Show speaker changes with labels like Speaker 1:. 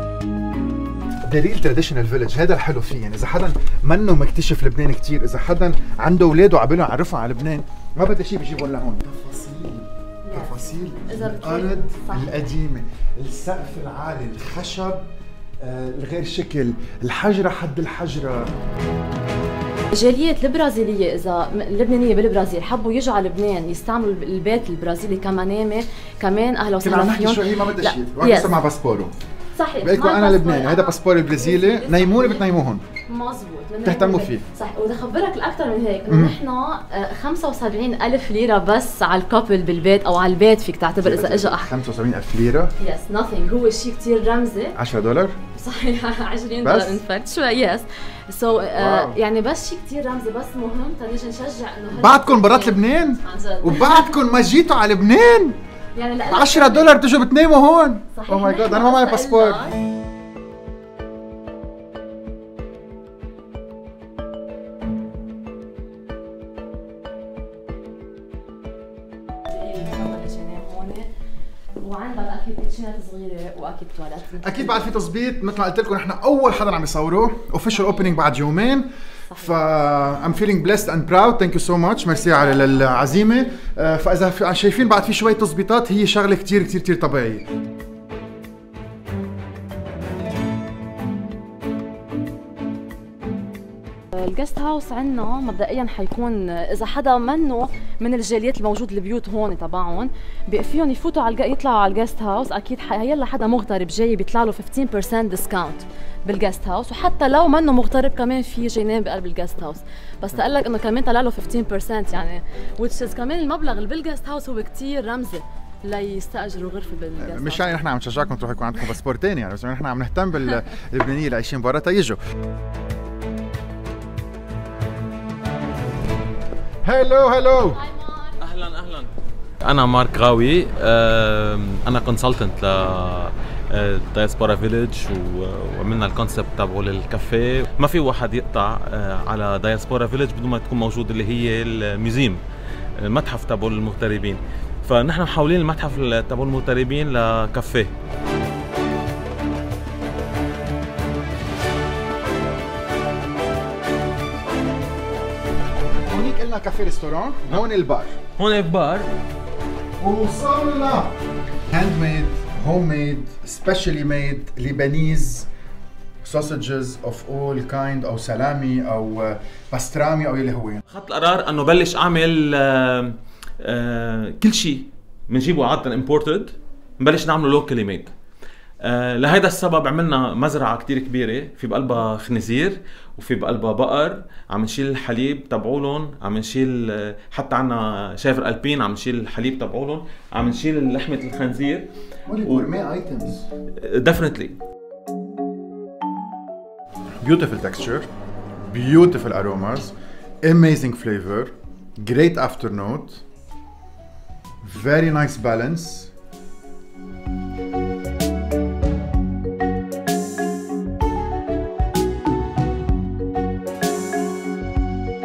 Speaker 1: ذا ريل تراديشنال فيلج هذا الحلو فيه. يعني إذا حدا منه مكتشف لبنان كثير إذا حدا عنده أولاد وعبالهم يعرفهم على لبنان ما بدها شيء بيجيبهم لهون تفاصيل. تفاصيل. الأرض القديمة. السقف العالي الخشب آه، الغير شكل. الحجرة حد الحجرة.
Speaker 2: الجاليات البرازيلية إذا اللبنانية بالبرازيل حبوا يجوا على لبنان يستعملوا البيت البرازيلي كمنامة كمان أهلا
Speaker 1: وسهلا فيهم. شو هي ما بدها شيء. واحد مع باسبورو.
Speaker 2: صحيح
Speaker 1: بقول أنا لبناني هذا باسبور البرازيلي نيموني بتنيموهم
Speaker 2: مزبوط من
Speaker 1: تهتموا
Speaker 2: هيك.
Speaker 1: فيه.
Speaker 2: صح وبدي اخبرك الأكثر من هيك. انه نحن آه، 75 ألف ليرة بس على الكابل بالبيت أو على البيت فيك تعتبر إذا اجى أحد.
Speaker 1: 75000 ليرة.
Speaker 2: يس nothing. هو شيء كثير رمزي.
Speaker 1: 10 دولار؟
Speaker 2: صحيح 20
Speaker 1: بس؟
Speaker 2: دولار انفاكت شوي يس سو
Speaker 1: واو.
Speaker 2: يعني بس شيء كثير رمزي بس مهم تنيجي نشجع إنه
Speaker 1: بعدكم برات
Speaker 2: التنين.
Speaker 1: لبنان؟
Speaker 2: عن جد.
Speaker 1: وبعدكم ما جيتوا على لبنان؟
Speaker 2: يعني لأ
Speaker 1: 10 دولار بتجوا بتناموا هون
Speaker 2: صحيح.
Speaker 1: أو ماي جاد أنا ما معي باسبور.
Speaker 2: أكيد كيتشنات صغيرة وأكيد تواليت.
Speaker 1: أكيد بعد في تظبيط مثل ما قلت لكم نحن أول حدا عم يصوره اوفيشال اوبننج بعد يومين. ف I'm feeling blessed and proud. Thank you so much. ميرسي على العزيمه آه، فاذا في- شايفين بعد في شوية تظبيطات هي شغلة كتير كتير كتير طبيعية.
Speaker 2: الجست هاوس عندنا مبدئيا حيكون إذا حدا منه من الجاليات الموجود البيوت هون تبعهم فيهم يفوتوا على يطلعوا على الجست هاوس أكيد هيلا حدا مغترب جاي بيطلع له 15% ديسكاونت بالجست هاوس وحتى لو منه مغترب كمان في جنان بقلب الجست هاوس بس تقول لك إنه كمان طلع له 15% يعني is كمان المبلغ اللي بالجست هاوس هو كثير رمزي ليستأجروا غرفة بالجست
Speaker 1: مش يعني نحن عم نشجعكم تروحوا يكون عندكم باسبور تاني يعني بس نحن عم نهتم باللبنانيه اللي عايشين برا. تيجوا هلو هلو
Speaker 3: أهلا أهلا. أنا مارك غاوي أنا كونسلتنت ل دايسبورا فيليج وعملنا الكونسبت تبعه للكافيه. ما في واحد يقطع آه، على دايسبورا فيليج بدون ما تكون موجود اللي هي الميوزيوم المتحف تبعه المغتربين فنحن محولين المتحف تبعه المغتربين لكافيه.
Speaker 1: هونيك قلنا كافيه ريستوران هون البار.
Speaker 3: هون بار
Speaker 1: وصلنا. هاند ميد هوم ميد سبيشالي ميد ليبانيز sausages of all kind أو سلامي أو باسترامي أو يلي هو.
Speaker 3: اخذت القرار إنه بلش أعمل آه، آه، كل شيء بنجيبه عادة امبورتد نبلش نعمله لوكالي ميد لهيدا السبب عملنا مزرعة كتير كبيرة في بقلبها خنزير وفي بقلبها بقر. عم نشيل الحليب تبعولن عم نشيل آه، حتى عنا شايفر البين عم نشيل الحليب تبعولن. عم نشيل لحمة الخنزير
Speaker 1: gourmet ايتمز
Speaker 3: ديفنتلي
Speaker 1: beautiful texture beautiful aromas amazing flavor great afternote very nice balance.